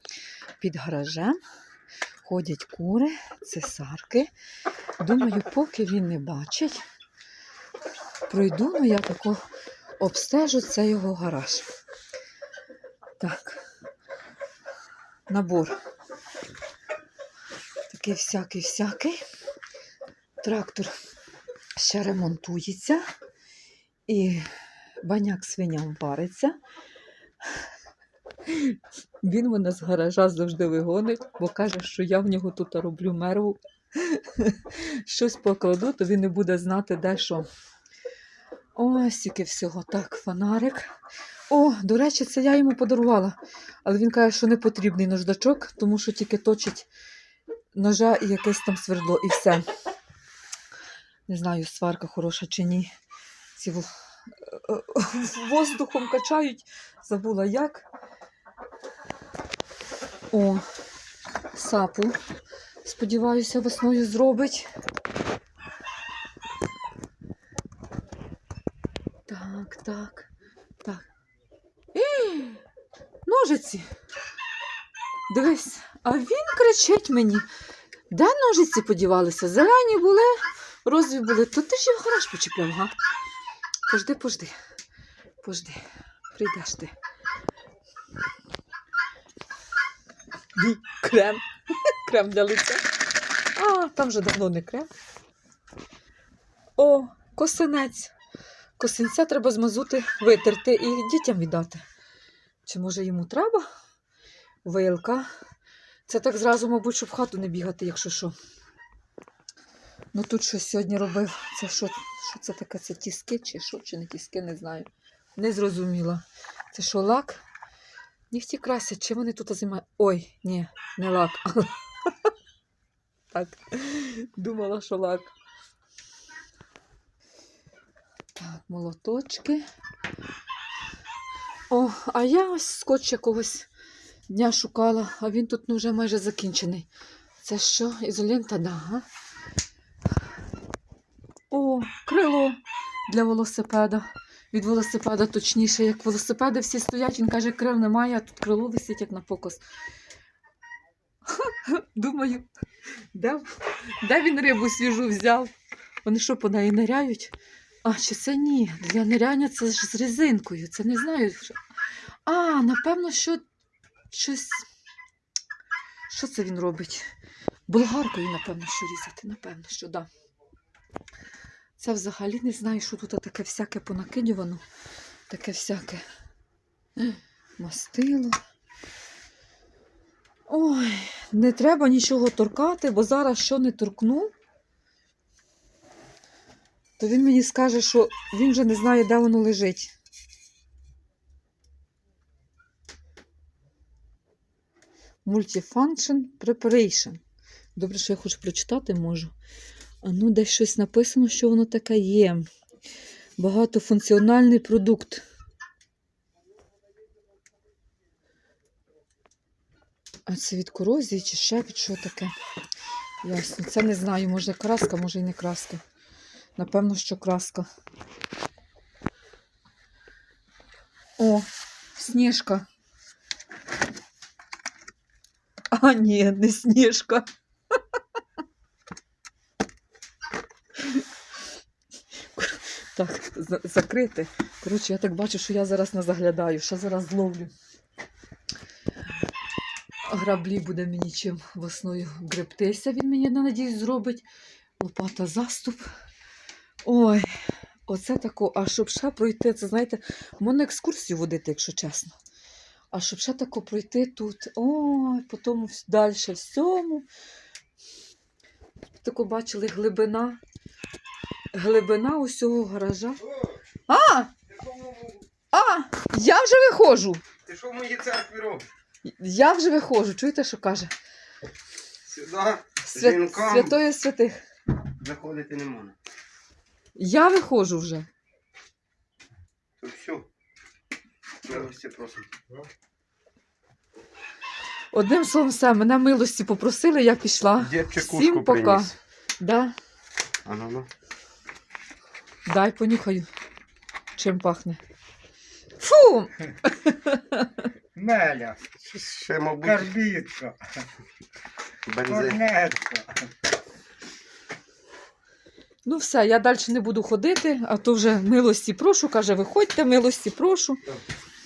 Під гаражем ходять кури, цесарки. Думаю, поки він не бачить, пройду, ну я тако обстежу це його гараж. Так, набор. Такий всякий-всякий. Трактор ще ремонтується. І баняк свиням вариться. Він мене з гаража завжди вигонить, бо каже, що я в нього тут роблю мерву. Щось покладу, то він не буде знати, де що. Ось тільки всього. Так, фонарик. О, до речі, це я йому подарувала. Але він каже, що не потрібний наждачок, тому що тільки точить ножа і якесь там свердло, і все. Не знаю, сварка хороша чи ні. Ці воздухом качають. Забула як. О, сапу. Сподіваюся, весною зробить. Так, так, так. І, ножиці. Дивись, а він кричить мені. Де ножиці подівалися? Зелені були, розові були. То ти ж і гараж почіпляв, га? Пожди, пожди. Пожди. Прийдеш ти. Ні, крем. Крем для лиця. А, там вже давно не крем. О, косинець. Косинця треба змазути, витерти і дітям віддати. Чи може йому треба? Вилка. Це так зразу, мабуть, щоб в хату не бігати, якщо що. Ну тут щось сьогодні робив. Це що, що це таке? Це тіски чи що, чи не тіски, не знаю. Не зрозуміла. Це що, лак? Нігті красять, чим вони тут займають? Ой, ні, не лак. Так, думала, що лак. Так, молоточки. О, а я ось скотч якогось дня шукала, а він тут ну, вже майже закінчений. Це що? Ізолента, да. га? О, крило для велосипеда. Від велосипеда точніше, як велосипеди всі стоять, він каже, крил немає, а тут крило висить як на показ. Думаю, де, де він рибу свіжу взяв? Вони що, по неї ниряють? А, чи це ні? Для ниряння це ж з резинкою. Це не знаю. А, напевно, що щось. Що це він робить? Болгаркою, напевно, що різати. Напевно, що да. Це взагалі не знаю, що тут таке всяке понакидювано. Таке всяке. Мастило. Ой, не треба нічого торкати, бо зараз що не торкну, то він мені скаже, що він вже не знає, де воно лежить. Multifunction Preparation. Добре, що я хочу прочитати можу. Ну, десь щось написано, що воно таке є. Багатофункціональний продукт. А це від корозії чи ще від що таке? Ясно. Це не знаю, може краска, може і не краска. Напевно, що краска. О, сніжка. А, ні, не сніжка. Так, за- закрити. Коротше, я так бачу, що я зараз не заглядаю, що зараз зловлю. Граблі буде мені чим весною гребтися, він мені, надіюсь, зробить. Лопата заступ. Ой, оце тако. А щоб ще пройти, це знаєте, можна екскурсію водити, якщо чесно. А щоб ще тако пройти тут, ой, потім далі всьому. Тако бачили глибина. Глибина усього гаража. А! А! Я вже виходжу! Ти що в моїй церкві робиш? Я вже виходжу. Чуєте, що каже? Сюди Свя... Жінкам. Святої святих. заходити не можна. Я виходжу вже. То все. Милості просимо. Одним словом, все, мене милості попросили, я пішла. Дід Всім пока. приніс. Да? А ну ну. Дай понюхаю. Чим пахне. Фу! Меля, Ще, мабуть, карбітка, корнетка. Ну все, я далі не буду ходити, а то вже милості прошу, каже, виходьте, милості прошу.